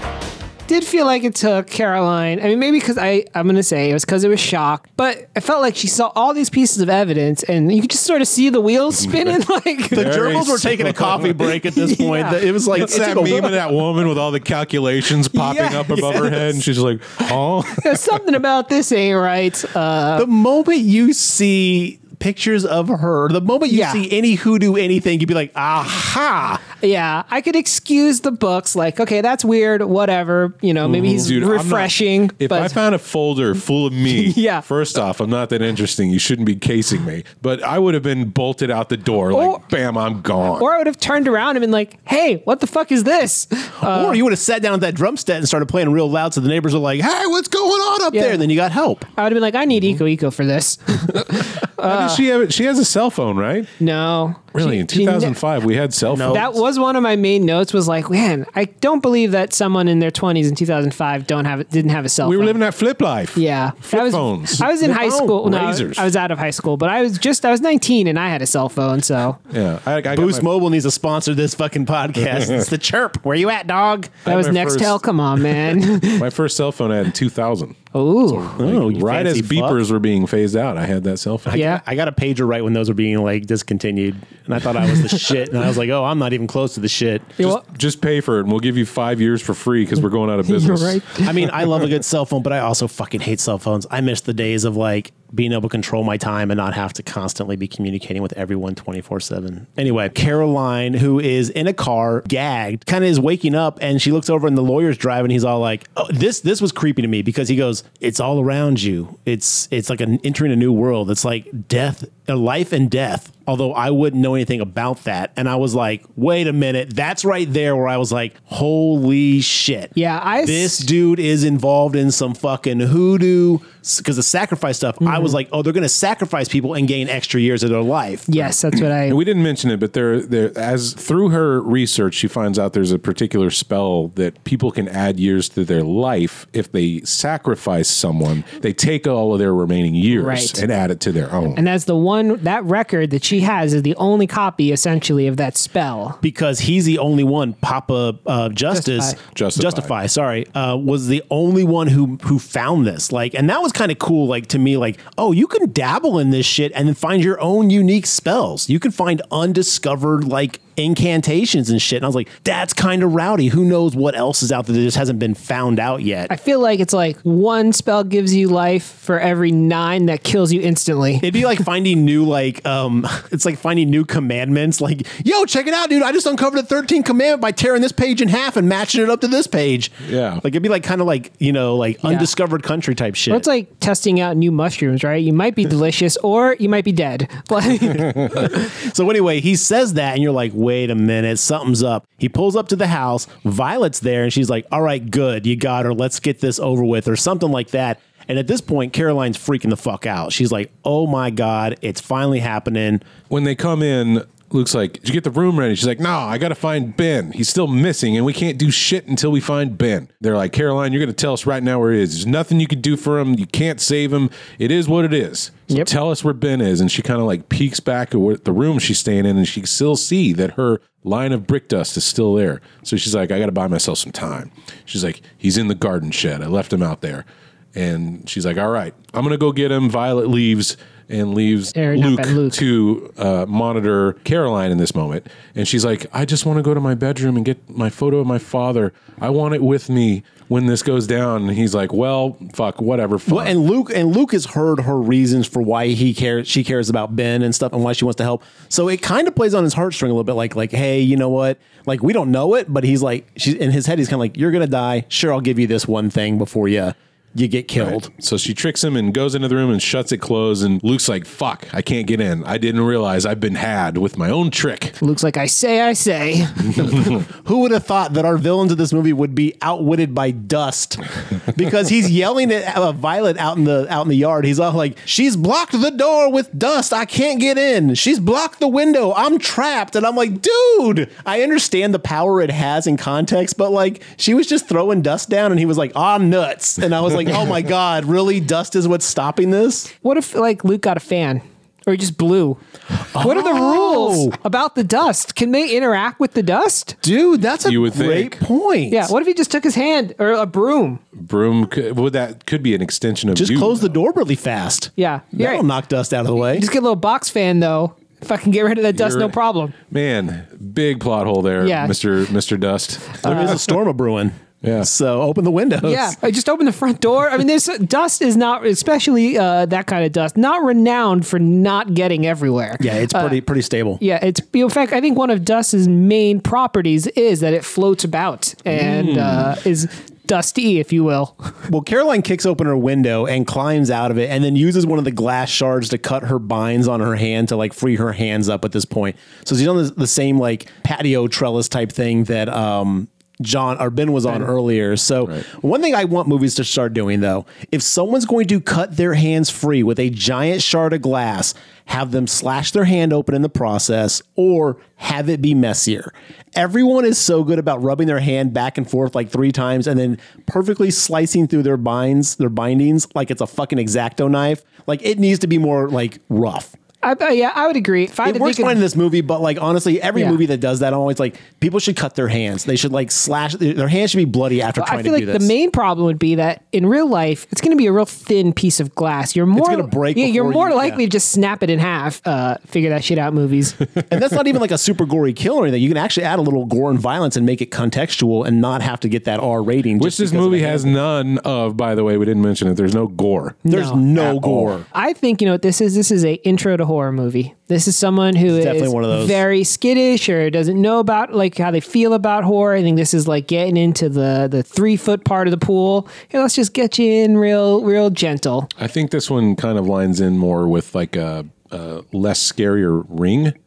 did feel like it took Caroline. I mean, maybe because I, I'm going to say it was because it was shock, but I felt like she saw all these pieces of evidence and you could just sort of see the wheels spinning. The like, Very gerbils were taking a coffee break at this point. Yeah. It was like It's that took a- meme of that woman with all the calculations popping Yeah, up above her head, and she's like, "Oh, there's something about this ain't right. Uh, the moment you see pictures of her, the moment you Yeah. see any hoodoo anything, you'd be like, aha. yeah, I could excuse the books. Like, okay, that's weird. Whatever. You know, maybe he's dude, I'm not- refreshing. if but I found a folder full of me, Yeah. First off, I'm not that interesting. You shouldn't be casing me. But I would have been bolted out the door, like, Or- bam, I'm gone. or I would have turned around and been like, hey, what the fuck is this? Uh, or you would have sat down at that drum set and started playing real loud so the neighbors are like, hey, what's going on up Yeah. there? And then you got help. I would Mm-hmm. have been like, I need Eco Eco for this. How does she have it? She has a cell phone, right? no. Really, in uh, She- she ne- 2005, we had cell phones. That was one of my main notes. Was like, man, I don't believe that someone in their twenties in 2005 don't have didn't have a cell. we were phone. living that flip life. Yeah, Flip I was, phones. I was in Flip high phone. school. No, I was- Razors. I was out of high school, but I was just I was 19 and I had a cell phone. So Yeah. I, I got Boost my- Mobile needs to sponsor this fucking podcast. it's the chirp. Where you at, dog? that was my Nextel. first- Come on, man. My first cell phone I had in 2000. Ooh, Oh, you right as fancy fuck. beepers were being phased out, I had that cell phone. Yeah. I got a pager right when those were being like discontinued, and I thought I was the shit, and I was like, oh, I'm not even close to the shit. You're- Just pay for it, and we'll give you five years for free because we're going out of you're business. right. I mean, I love a good cell phone, but I also fucking hate cell phones. I miss the days of like being able to control my time and not have to constantly be communicating with everyone 24 7. Anyway, Caroline, who is in a car, gagged, kind of is waking up and she looks over and the lawyer's driving. He's all like, oh, this, this was creepy to me because he goes, it's all around you. It's, it's like an entering a new world. It's like death, uh, life and death. Although I wouldn't know anything about that. And I was like, wait a minute. That's right there where I was like, holy shit. Yeah, I This dude is involved in some fucking hoodoo because the sacrifice stuff. I was like, oh, they're gonna sacrifice people and gain extra years of their life. yes, that's what I. And we didn't mention it, but there, there, as through her research, she finds out there's a particular spell that people can add years to their life if they sacrifice someone. They take all of their remaining years Right. and add it to their own. And that's the one that record that she has is the only copy essentially of that spell. Because he's the only one, Papa uh, Justice Justify. Justify. Justify, sorry, uh, was the only one who who found this. Like, and that was kind of cool. Like to me, like, oh, you can dabble in this shit and then find your own unique spells. You can find undiscovered like incantations and shit. And I was like, that's kind of rowdy. Who knows what else is out there that just hasn't been found out yet? I feel like it's like one spell gives you life for every nine that kills you instantly. It'd be like finding new like um it's like finding new commandments like yo check it out dude I just uncovered the 13th commandment by tearing this page in half and matching it up to this page. Yeah. Like it'd be like kind of like, you know, like undiscovered country type shit. Or it's like testing out new mushrooms, right? You might be delicious or you might be dead. Like, so anyway, he says that and you're like, "Wait a minute, something's up." He pulls up to the house, Violet's there and she's like, "All right, good. You got her. Let's get this over with" or something like that. And at this point, Caroline's freaking the fuck out. She's like, "Oh my god, it's finally happening." when they come in, Luke's like, Did you get the room ready? She's like, Nah, I got to find Ben. He's still missing, and we can't do shit until we find Ben. They're like, Caroline, you're going to tell us right now where he is. There's nothing you can do for him. You can't save him. It is what it is. So Yep. tell us where Ben is. And she kind of like peeks back at where, the room she's staying in, and she can still see that her line of brick dust is still there. So she's like, I got to buy myself some time. She's like, He's in the garden shed. I left him out there. And she's like, All right, I'm going to go get him. Violet leaves and leaves Or not Luke, Ben, Luke. to uh, monitor Caroline in this moment, and she's like, "I just want to go to my bedroom and get my photo of my father. I want it with me when this goes down." And he's like, "Well, fuck, whatever." Fuck. Well, and Luke and Luke has heard her reasons for why he cares. She cares about Ben and stuff, and why she wants to help. So it kind of plays on his heartstring a little bit, like like, hey, you know what? Like we don't know it, but he's like, she's in his head. He's kind of like, you're gonna die. Sure, I'll give you this one thing before you you get killed. so she tricks him and goes into the room and shuts it closed. And Luke's like, "Fuck, I can't get in. I didn't realize I've been had with my own trick." looks like I say, I say. Who would have thought that our villains of this movie would be outwitted by dust? Because he's yelling at uh, Violet out in the out in the yard. He's all like, "She's blocked the door with dust. I can't get in. She's blocked the window. I'm trapped." And I'm like, "Dude, I understand the power it has in context, but like, she was just throwing dust down, and he was like, "I'm nuts." And I was like, "Oh my god, really? Dust is what's stopping this?" What if like Luke got a fan? Or he just blew? What are the rules about the dust? Can they interact with the dust? Dude, that's a You would great think. point. Yeah. What if he just took his hand or a broom? Broom, could, well, that could be an extension of Just you. close the door really fast. Yeah, you're That'll right. knock dust out of the way. Just get a little box fan though. If I can get rid of that dust, You're- no problem. Man, big plot hole there, Yeah. Mister Mister Dust. There is a storm a brewing. Yeah. So open the windows. Yeah, I just open the front door. I mean, there's dust is not, especially uh, that kind of dust, not renowned for not getting everywhere. Yeah, it's pretty pretty stable. Uh, Yeah, it's in fact I think one of Dust's main properties is that it floats about and Hmm. uh, is dusty, if you will. Well, Caroline kicks open her window and climbs out of it and then uses one of the glass shards to cut her binds on her hand to like free her hands up at this point. So she's on the, the same like patio trellis type thing that um John or Ben was on earlier. So one thing I want movies to start doing though, if someone's going to cut their hands free with a giant shard of glass, have them slash their hand open in the process or have it be messier. Everyone is so good about rubbing their hand back and forth like three times and then perfectly slicing through their binds, their bindings like it's a fucking exacto knife. Like it needs to be more like rough I, I- yeah, I would agree. If I had it to works think of- fine in this movie, but like honestly, every Yeah. movie that does that, I'm always like, people should cut their hands. They should like slash their their hands should be bloody after I trying feel to like do the this. main problem would be that in real life, it's going to be a real thin piece of glass. You're more gonna break Yeah, you're before more you- likely yeah. to just snap it in half. Uh, figure that shit out, movies. and that's not even like a super gory kill or anything. You can actually add a little gore and violence and make it contextual and not have to get that R rating. Which just this because of movie the has hand. none of, by the way, we didn't mention it. There's no gore. There's No. no, At gore. all. I think you know what this is. This is a intro to horror movie. This is someone who is definitely one of those. very skittish or doesn't know about like how they feel about horror. I think this is like getting into the the three foot part of the pool. Here, let's just get you in real real gentle. I think this one kind of lines in more with like a, a less scarier ring.